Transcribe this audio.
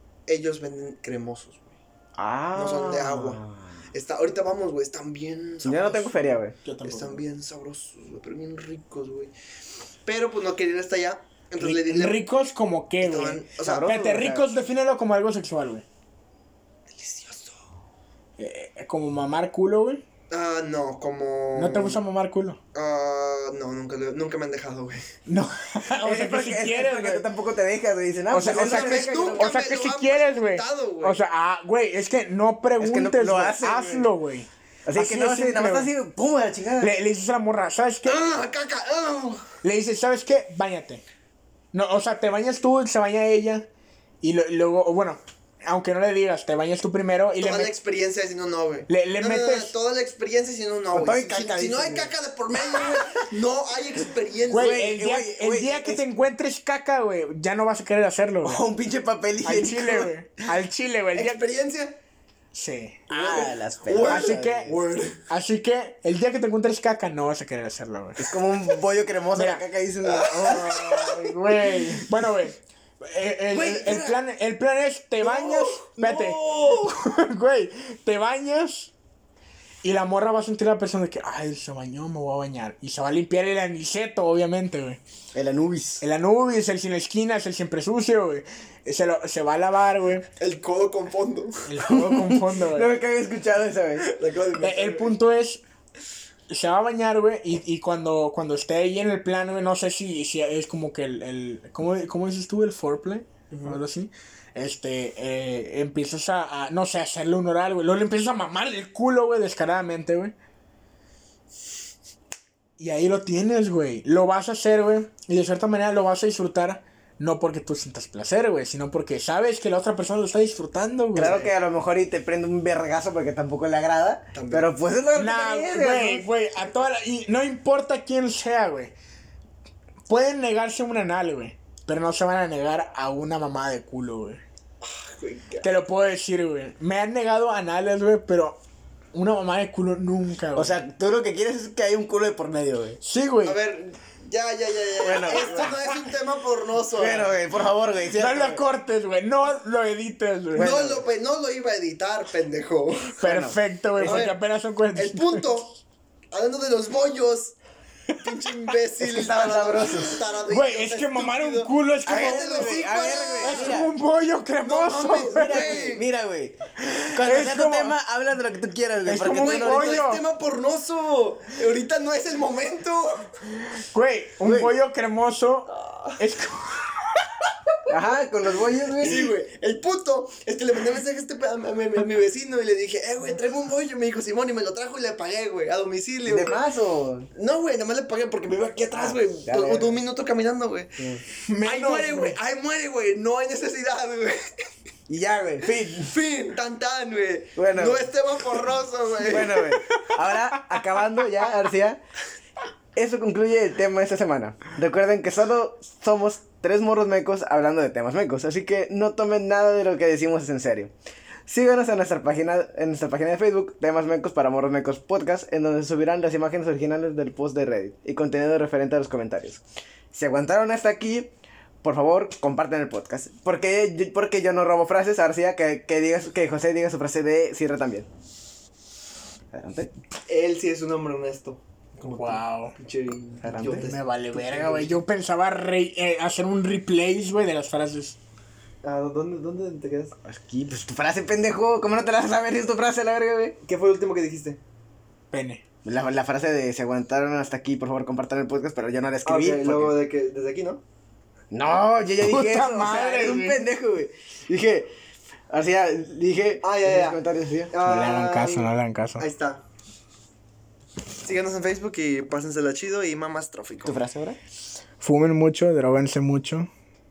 ellos venden cremosos, güey. Ah. no son de agua. Está, ahorita vamos, güey, están bien Yo no tengo feria, güey. Yo tampoco. Están bien sabrosos, güey, pero bien ricos, güey. Pero pues no quería ir hasta allá. Entonces le dije. Ricos como qué, güey. o sea, Sabrosos, sea, ricos, defínelo como algo sexual, güey. Delicioso. Eh, como mamar culo, güey. Ah, no, como. ¿No te gusta mamar culo? Ah, no, nunca, lo- nunca me han dejado, güey. No. o sea, que porque- si es quieres, porque güey. tú tampoco te dejas, güey. Dicen, ah, O sea, pues o sea, que, o sea que si quieres, güey. O sea, ah, güey, es que no preguntes, hazlo, güey. Así Así que no, de sí, nada más así, pum, a la chingada. Le, le dices a la morra, ¿sabes qué? ¡Ah, caca! ¡Ah! Le dices, ¿sabes qué? Báñate. No, o sea, te bañas tú, se baña ella. Y lo- luego, o bueno, aunque no le digas, te bañas tú primero y le Toda la metes. experiencia diciendo no, güey. Le- le No, no, no, metes- toda la experiencia diciendo no, güey. Si, caca, si no hay caca de por medio, güey, no hay experiencia. Güey, Güey, el día, el día que es- te encuentres caca, güey, ya no vas a querer hacerlo. O un pinche papel Al higiénico. chile, güey. Al chile, güey. Día... ¿Experiencia? Sí. Ah, las pelas. Así que, Word. así que, el día que te encuentres caca, no vas a querer hacerlo, güey. Es como un bollo cremoso, Mira. la caca dice. Ay, güey. Bueno, güey. Eh, El, Güey, el- el plan, el plan es, te bañas, vete, No. güey, te bañas y la morra va a sentir a la persona de que, ay, se bañó, me voy a bañar. Y se va a limpiar el aniceto, obviamente, güey. El Anubis. El Anubis, el sin esquinas, el siempre sucio, güey. Se, lo, se va a lavar, güey. El codo con fondo. El juego con fondo, güey. No me había escuchado esa vez. Inventar, Eh, El punto es, se va a bañar, güey, y, y cuando, cuando esté ahí en el plan, güey, no sé si, si es como que el, el ¿cómo, cómo dices tú? El foreplay, o algo así. Este, eh, empiezas a, a, no sé, a hacerle un oral, güey. Luego le empiezas a mamar el culo, güey, descaradamente, güey. Y ahí lo tienes, güey. Lo vas a hacer, güey. Y de cierta manera lo vas a disfrutar. No porque tú sientas placer, güey, sino porque sabes que la otra persona lo está disfrutando, güey. Claro que a lo mejor y te prende un vergazo porque tampoco le agrada. También. Pero pues es lo que Nah, güey, güey, a toda la- y no importa quién sea, güey. Pueden negarse un anal, güey. Pero no se van a negar a una mamá de culo, güey. Te lo puedo decir, güey. Me han negado anales, güey, pero una mamá de culo nunca, güey. O sea, tú lo que quieres es que haya un culo de por medio, güey. sí, güey. A ver, ya, ya, ya, ya. Bueno, Esto no es un tema pornoso. Bueno, güey, por favor, güey. No lo cortes, güey. No lo edites, güey. no, lo, pe- no lo iba a editar, pendejo. Perfecto, güey, porque ver, apenas son cuentas. El punto, hablando de los bollos. Pinche imbécil. Es que estaban sabrosos. Güey, es que mamar un culo es como, güey, es como un bollo cremoso, güey. Mira, güey. Cuando Es sea tu tema, habla de lo que tú quieras, güey. Es como un bollo. es tema pornoso. Ahorita no es el momento. Güey, un bollo cremoso es como... Ajá, con los bollos, güey. Sí, güey. El punto es que le mandé mensaje a, este, a, mi, a mi vecino y le dije, eh, güey, traigo un bollo. Me dijo Simón y me lo trajo y le pagué, güey, a domicilio. ¿De güey. más o...? No, güey, nada más le pagué porque me iba aquí atrás, güey. Todo- todo un minuto caminando, güey. Ahí muere, güey. Ahí muere, güey. No hay necesidad, güey. Y ya, güey, fin. Fin, tan tan, güey. Bueno. No es tema porroso, güey. Bueno, güey. Ahora, acabando ya, García. Eso concluye el tema de esta semana. Recuerden que solo somos tres morros mecos hablando de temas mecos, así que no tomen nada de lo que decimos en serio. Síganos en nuestra página, en nuestra página de Facebook, Temas Mecos para Morros Mecos Podcast, en donde se subirán las imágenes originales del post de Reddit y contenido referente a los comentarios. Si aguantaron hasta aquí, por favor, compartan el podcast. Porque porque yo no robo frases, García, que, que, digas, que José diga su frase de cierre también. Adelante. Él sí es un hombre honesto. Como Wow. Pinche. Me vale verga, güey. Yo pensaba re- eh, hacer un replays, güey, de las frases. Ah, ¿dónde, ¿Dónde te quedas? Aquí, pues tu frase, pendejo. ¿Cómo no te la vas a saber si es tu frase, la verga, güey? ¿Qué fue el último que dijiste? Pene. La, la frase de se aguantaron hasta aquí, por favor, compartan el podcast, pero yo no la Ah, escribí. porque- luego de que desde aquí, ¿no? No, yo ya dije Puta eso. o sea, madre, eres un pendejo, güey. Dije, o sea, dije. Ah, ya, en los ya. comentarios, ¿sí? No le hagan caso, no le hagan caso. Ahí está. Síganos en Facebook y pásensela chido y mamás trófico. ¿Tu frase ahora? Fumen mucho, droguense mucho.